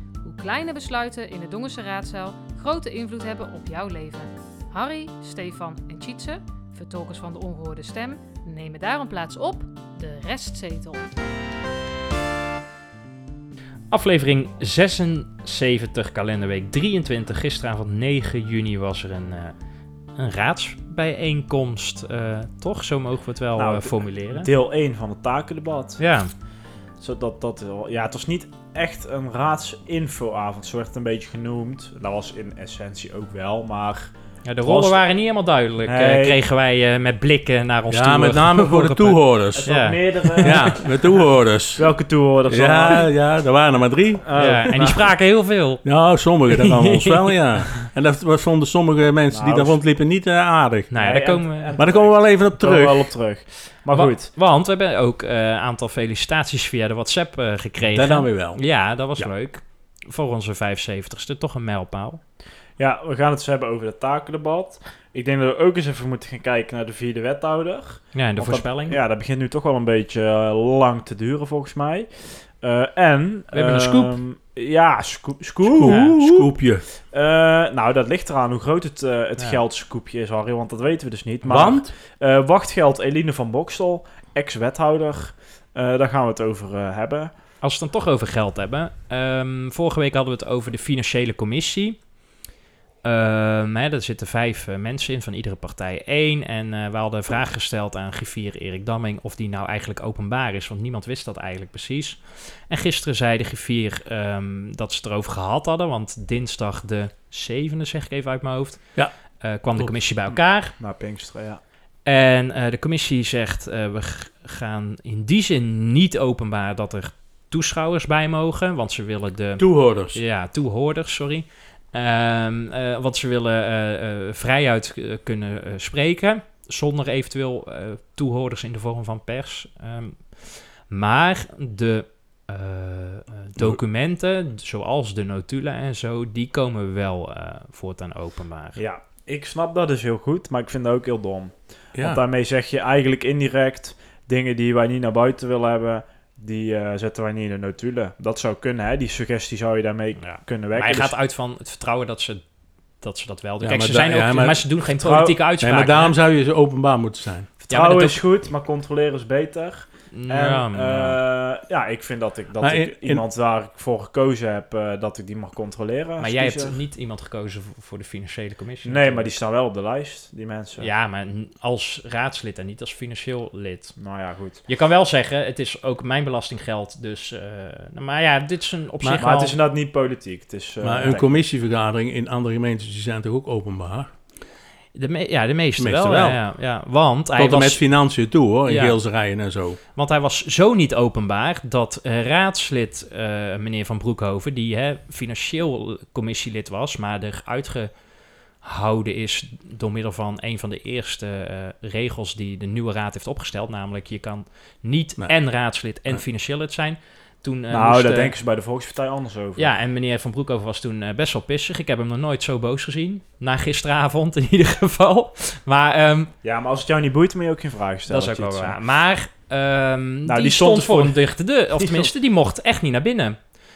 Hoe kleine besluiten in de Dongense raadzaal grote invloed hebben op jouw leven. Harry, Stefan en Tjitse, vertolkers van de ongehoorde stem, nemen daarom plaats op De Restzetel. Aflevering 76, kalenderweek 23. Gisteravond 9 juni was er een, eh, een raadsbijeenkomst. eh, toch? Zo mogen we het wel Nou, eh, d- formuleren. Deel 1 van het takendebat. Ja, Zodat dat, wel- ja, het was niet echt een raadsinfoavond, zo werd het een beetje genoemd. Dat was in essentie ook wel, maar... ja, de rollen Was- waren niet helemaal duidelijk. eh, Nee. kregen wij eh, met blikken naar ons toe. Ja, met name voor de toehoorders. Dus Ja. Ja. Meerdere... Ja, de toehoorders. Welke toehoorders Ja, allemaal? ja, er waren er maar drie. Oh. Ja, en die spraken heel veel. Ja, sommigen daarvan ons wel, ja. En dat was- vonden sommige mensen die Nou, daar dat- rondliepen niet eh, aardig. Nou ja, Nee, daar en- komen we... en- Maar daar komen we wel even op Daar komen we terug. wel op terug. Maar Wa- goed. Want we hebben ook eh, een aantal felicitaties via de WhatsApp eh, gekregen. Daar dan weer wel. Ja, dat was Ja. leuk. Voor onze 75ste, toch een mijlpaal. Ja, we gaan het eens hebben over het takendebat. Ik denk dat we ook eens even moeten gaan kijken naar de vierde wethouder. Ja, en de Want dat- voorspelling. Ja, dat begint nu toch wel een beetje eh, lang te duren volgens mij. Eh, en... We hebben een scoop. ehm, Ja, scoop. Scoop. Ja, scoopje. Eh, nou, dat ligt eraan hoe groot het, eh het Ja. geldskoepje is, Harry, want dat weten we dus niet. Maar, Want? eh, wachtgeld Eline van Boksel, ex-wethouder, Eh, daar gaan we het over eh, hebben. Als we het dan toch over geld hebben. ehm, vorige week hadden we het over de financiële commissie. Ehm hè, daar zitten vijf eh, mensen in, van iedere partij één. En eh, we hadden een vraag gesteld aan griffier Erik Damming... of die nou eigenlijk openbaar is, want niemand wist dat eigenlijk precies. En gisteren zei de griffier ehm, dat ze het erover gehad hadden... want dinsdag de zevende, zeg ik even uit mijn hoofd... Ja. eh, kwam de Klopt. commissie bij elkaar. Naar Pinksteren, ja. En eh, de commissie zegt, eh, we g- gaan in die zin niet openbaar dat er toeschouwers bij mogen, want ze willen de... Toehoorders. Ja, toehoorders, sorry. Ehm, eh, want ze willen eh, eh, vrijuit eh, kunnen eh, spreken, zonder eventueel eh, toehoorders in de vorm van pers. Ehm, maar de eh, eh, documenten, zoals de notulen en zo, die komen wel eh, voortaan openbaar. Ja, ik snap dat dus heel goed, maar ik vind dat ook heel dom. Want Ja. daarmee zeg je eigenlijk indirect, dingen die wij niet naar buiten willen hebben, die eh, zetten wij niet in de notulen. Dat zou kunnen, hè? Die suggestie zou je daarmee Ja. kunnen Maar wekken. hij Dus- gaat uit van het vertrouwen dat ze dat, ze dat wel doen. Ja, Kijk, ze maar da- zijn ook, ja, maar, maar- ze doen geen Trouw- politieke Nee, uitspraken. maar daarom zou je zo openbaar moeten zijn. Vertrouwen dat is goed, maar controleren is beter. Ja, nou. En, maar- eh, ja, ik vind dat ik, dat Maar ik in- in- iemand waar ik voor gekozen heb, eh, dat ik die mag controleren. eh, maar als jij kiezer. hebt niet iemand gekozen voor, voor de financiële commissie. Nee, maar die staan wel op de lijst, die mensen. Ja, maar n- als raadslid en niet als financieel lid. Nou ja, goed. Je kan wel zeggen, het is ook mijn belastinggeld, dus... eh, maar ja, dit is een op Maar- zich Maar wel... het is inderdaad niet politiek. Het is, eh, Maar een nee. commissievergadering in andere gemeentes, die zijn toch ook openbaar? de me- ja, de meeste, De meeste wel. wel. Ja, ja, ja. Want, hij Tot en met was, financiën toe, hoor. In Ja. geelserijen en zo. Nou, want hij was zo niet openbaar dat eh, raadslid eh, meneer Van Broekhoven... die hè, financieel commissielid was, maar er uitge... houden is door middel van een van de eerste eh, regels die de nieuwe raad heeft opgesteld. Namelijk, je kan niet Nee. en raadslid en Nee. financieel lid zijn. Toen, eh, nou, moest, daar eh, denken ze bij de Volkspartij anders over. Ja, en meneer Van Broekhoven was toen eh, best wel pissig. Ik heb hem nog nooit zo boos gezien. Na gisteravond in ieder geval. Maar ehm, Ja, maar als het jou niet boeit, moet je ook geen vragen stellen. dat is ook wel Tjitse. waar. Maar ehm, die, die stond stond dus voor voor- een dichte deur. Of Die tenminste, die mocht echt niet naar binnen.